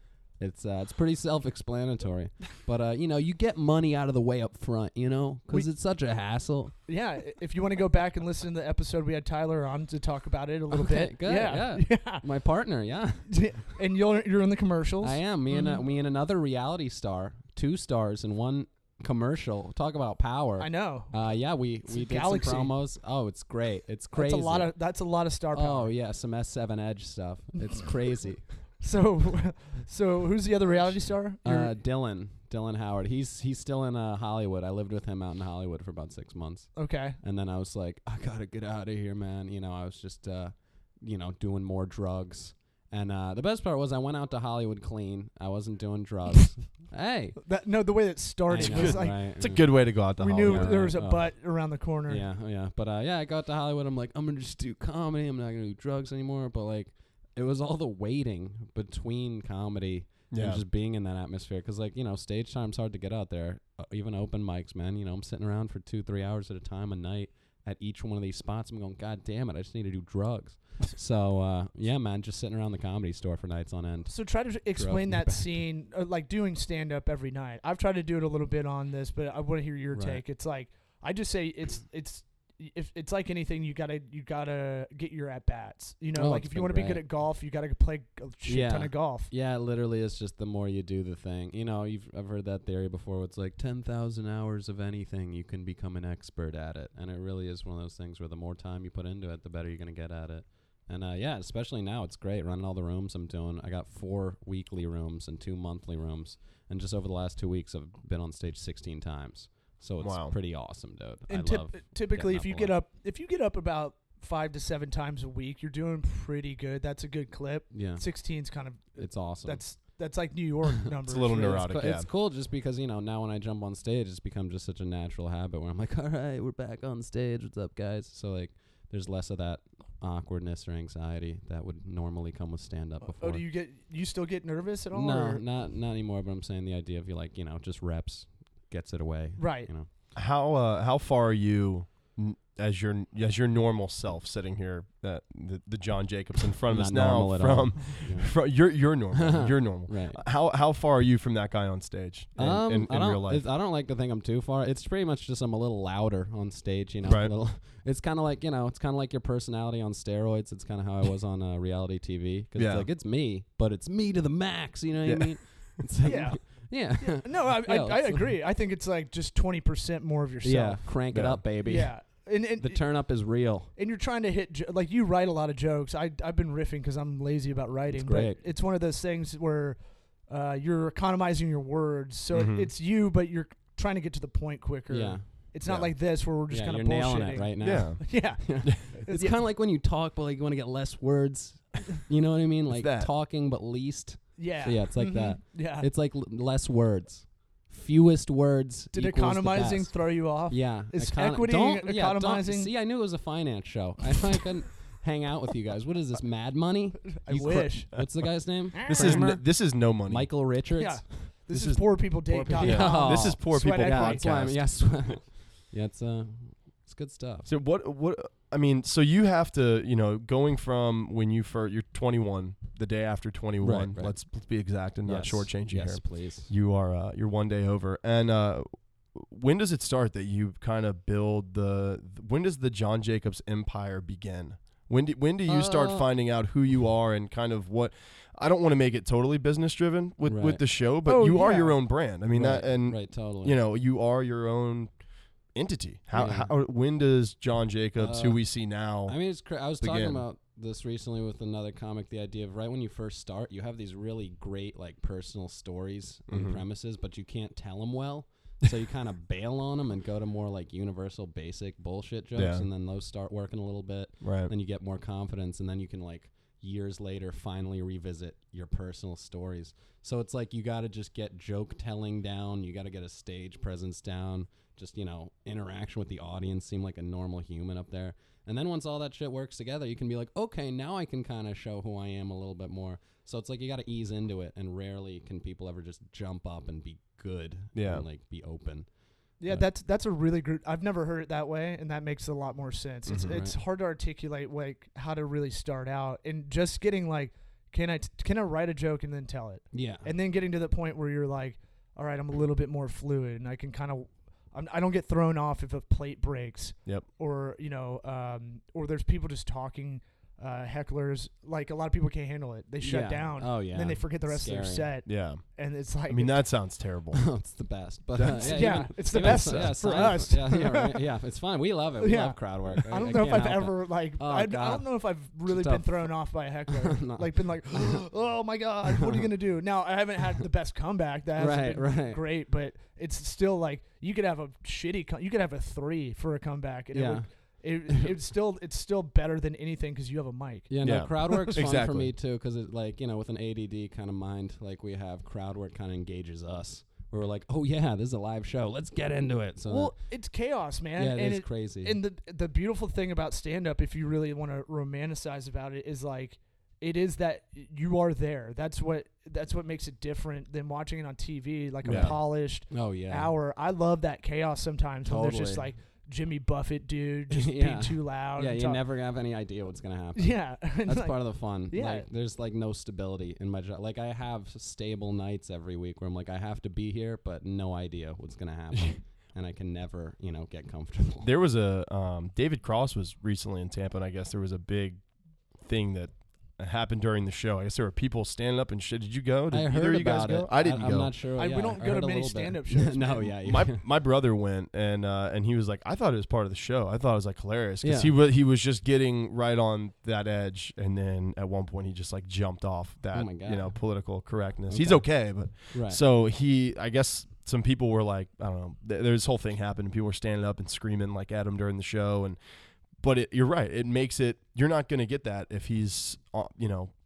It's uh, it's pretty self-explanatory, but uh, you know you get money out of the way up front, you know, because We- it's such a hassle. Yeah, i- if you want to go back and listen to the episode we had Tyler on to talk about it a little Okay, bit. good, yeah. yeah. My partner, yeah, and you're you're in the commercials. I am. Me and uh, Mhm. me and another reality star, two stars in one commercial. Talk about power. I know. Uh, yeah, we It's we a did galaxy. some promos. Oh, it's great. It's crazy. That's a lot of that's a lot of star power. Oh yeah, some S7 Edge stuff. It's crazy. So so who's the other reality star? You're- uh, Dylan, Dylan Howard. He's he's still in uh, Hollywood. I lived with him out in Hollywood for about six months, okay. and then I was like, I gotta get out of here, man. You know, I was just, uh, you know, doing more drugs. And uh, the best part was I went out to Hollywood clean. I wasn't doing drugs. hey, That no, the way that I started know, was like right? It's a good way to go out the we knew Hollywood. Hollywood. there was a Oh. butt around the corner. Yeah, yeah. But uh, yeah, I got to Hollywood. I'm like, I'm gonna just do comedy. I'm not gonna do drugs anymore. But like, it was all the waiting between comedy and Yeah. just being in that atmosphere. Because like, you know, stage time's hard to get out there. Uh, even open mics, man. You know, I'm sitting around for two, three hours at a time a night at each one of these spots. I'm going, God damn it, I just need to do drugs. so uh, yeah, man, just sitting around the comedy store for nights on end. So try to explain me that back. scene, uh, like doing stand up every night. I've tried to do it a little bit on this, but I want to hear your Right. take. It's like I just say it's it's if it's like anything, you gotta you gotta get your at bats. You know, Oh, like it's if you been want to be good great. at golf, you gotta play a shit Yeah. ton of golf. Yeah, it literally, it's just the more you do the thing. You know, you've I've heard that theory before. where It's like ten thousand hours of anything, you can become an expert at it, and it really is one of those things where the more time you put into it, the better you're gonna get at it. And uh, yeah, especially now, it's great running all the rooms I'm doing. I got four weekly rooms and two monthly rooms, and just over the last two weeks, I've been on stage sixteen times. So it's Wow. pretty awesome, dude. And uh, I typ- love. typically, getting if you up a get lot. up, if you get up about five to seven times a week, you're doing pretty good. That's a good clip. Yeah, Sixteen's kind of it's um, awesome. that's that's like New York numbers. It's a little really. neurotic. But Yeah. it's cool just because you know now when I jump on stage, it's become just such a natural habit where I'm like, all right, we're back on stage. What's up, guys? So like, there's less of that awkwardness or anxiety that would normally come with stand up before. Oh, do you get you still get nervous at all? no, or- not not anymore. But I'm saying the idea of you like you know just reps gets it away. right. You know, How uh, how far are you n- as your as your normal self sitting here that the, the John Jacobs in front of Not us now normal at all. from, Yeah. from you're you're normal you're normal. right. How how far are you from that guy on stage in, um, in, I in don't, real life? it's- I don't like to think I'm too far. It's pretty much just I'm a little louder on stage, you know. a Right. little- it's kind of like you know, it's kind of like your personality on steroids. It's kind of how I was on uh, reality TV because Yeah. it's like it's me, but it's me to the max. You know what I mean? It's like- Yeah. yeah, yeah, No, I, I, Yeah, I it's- uh, agree. I think it's like just twenty percent more of yourself. Crank it Yeah. up, baby. Yeah. And and, The turn up is real. and you're trying to hit jo- like you write a lot of jokes. I I've been riffing because I'm lazy about writing. great. But it's one of those things where uh, you're economizing your words, so Mhm. it's you, but you're trying to get to the point quicker. Mm-hmm. Yeah, It's not Yeah. like this where we're just yeah, kind you're of bullshitting. nailing it right now. yeah, Yeah. It's Yeah. kind of like when you talk, but like you want to get less words. You know what I mean? Like that. talking, but least. Yeah. So yeah, it's like Mhm. that. Yeah. It's like l- less words, fewest words. Did equals the economizing best. throw you off? Yeah. Is econo- equity don't- yeah, don't- economizing- see, I knew it was a finance show. I thought I couldn't hang out with you guys. What is this, Mad Money? I You cr- wish. What's the guy's name? this is Kramer? n- this is no money. Michael Richards. Yeah. This, This is, is poor people Poor date. people- dot Yeah. com. Oh. This is poor Sweat equity. people yeah, podcast. that's why I'm, yes. yeah, it's uh, it's good stuff. So what what I mean, so you have to, you know, going from when you first you're 21, the day after 21. Right, right. Let's be exact and not yes. shortchanging Yes, here. please. You are uh, you're one day over. And uh, when does it start that you kind of build the when does the John Jacobs empire begin? When do, when do you start Uh, finding out who you are and kind of what I don't want to make it totally business driven with, with Right. the show, but Oh, you are yeah. your own brand. I mean right, that and right, totally. you know you are your own entity how, Yeah. how when does john jacobs who Uh, we see now I mean, it's cra- I was talking Begin. about this recently with another comic. The idea of right when you first start, you have these really great like personal stories Mhm. and premises, but you can't tell them well. So you kind of bail on them and go to more like universal, basic bullshit jokes, Yeah. and then those start working a little bit. right Then you get more confidence, and then you can like years later finally revisit your personal stories. So it's like you got to just get joke telling down. You got to get a stage presence down. Just you know, interaction with the audience, seem like a normal human up there. And then once all that shit works together, you can be like, okay, now I can kind of show who I am a little bit more. So it's like you got to ease into it, and rarely can people ever just jump up and be good. Yeah. and like be open. Yeah, Yeah. that's that's a really good. I've never heard it that way, and that makes a Mm-hmm, lot more sense. It's Mhm. it's hard to articulate like how to really start out, and just getting like can I t- can I write a joke and then tell it? Yeah. And then getting to the point where you're like, all right, I'm a little bit more fluid and I can kind of I'm, I don't get thrown off if a plate breaks. Yep. Or you know, um, or there's people just talking, uh, hecklers. Like a lot of people can't handle it. They shut Yeah. down. Oh yeah. And then they forget the rest of their Scary. set, Yeah. and it's like I mean, that sounds terrible. Oh, it's the best. But uh, That's- yeah, yeah, even- it's the even best so- yeah, for Seinfeld- us. Yeah, yeah, right, yeah, it's fun. We love it. We Yeah. love crowd work. I don't know if can't I've help it. ever like Oh, I, I God. don't know if I've really It's been tough. thrown off by a heckler. No. Like been like, oh my god, what are you gonna do? Now I haven't had the best comeback. That hasn't Right, been right. great, but it's still like you could have a shitty. Com- you could have a three for a comeback, and Yeah. it would, it it's still it's still better than anything because you have a mic. Yeah, no, Yeah. crowd work's fun for Exactly. me too, because it like you know, with an ADD kind of mind, like we have, crowd work kind of engages us. Where we're like, oh yeah, this is a live show. Let's get into it. So Well, it's chaos, man. yeah, and it's it- crazy. And the the beautiful thing about stand up, if you really want to romanticize about it, is like it is that you are there. That's what that's what makes it different than watching it on TV, like a Yeah. polished oh yeah, hour. I love that chaos sometimes when there's just Totally. like Jimmy Buffett dude just Yeah. being too loud. yeah. and You talk- never have any idea what's gonna happen. Yeah, and That's like- part of the fun. Yeah. Like, there's like no stability in my job. Like I have stable nights every week where I'm like, I have to be here, but no idea what's gonna happen, and I can never, you know, get comfortable. There was a um, David Cross was recently in Tampa, and I guess there was a big thing that happened during the show. I guess there were people standing up and shit. Did you go? Did I either heard of about you guys go? it. I didn't I, go. am not sure. I- we yeah, don't I go to heard a many little bit. stand-up shows, no, man. yeah, you- my my brother went and uh, and he was like, I thought it was part of the show. I thought it was like hilarious because he Yeah. was he was just getting right on that edge, and then at one point he just like jumped off that Oh my you God. know political correctness. He's okay, Okay. but right. so he I guess some people were like I don't know. Th- this whole thing happened, and people were standing up and screaming like at him during the show, and but it, you're right. It makes it you're not going to get that if he's uh, you know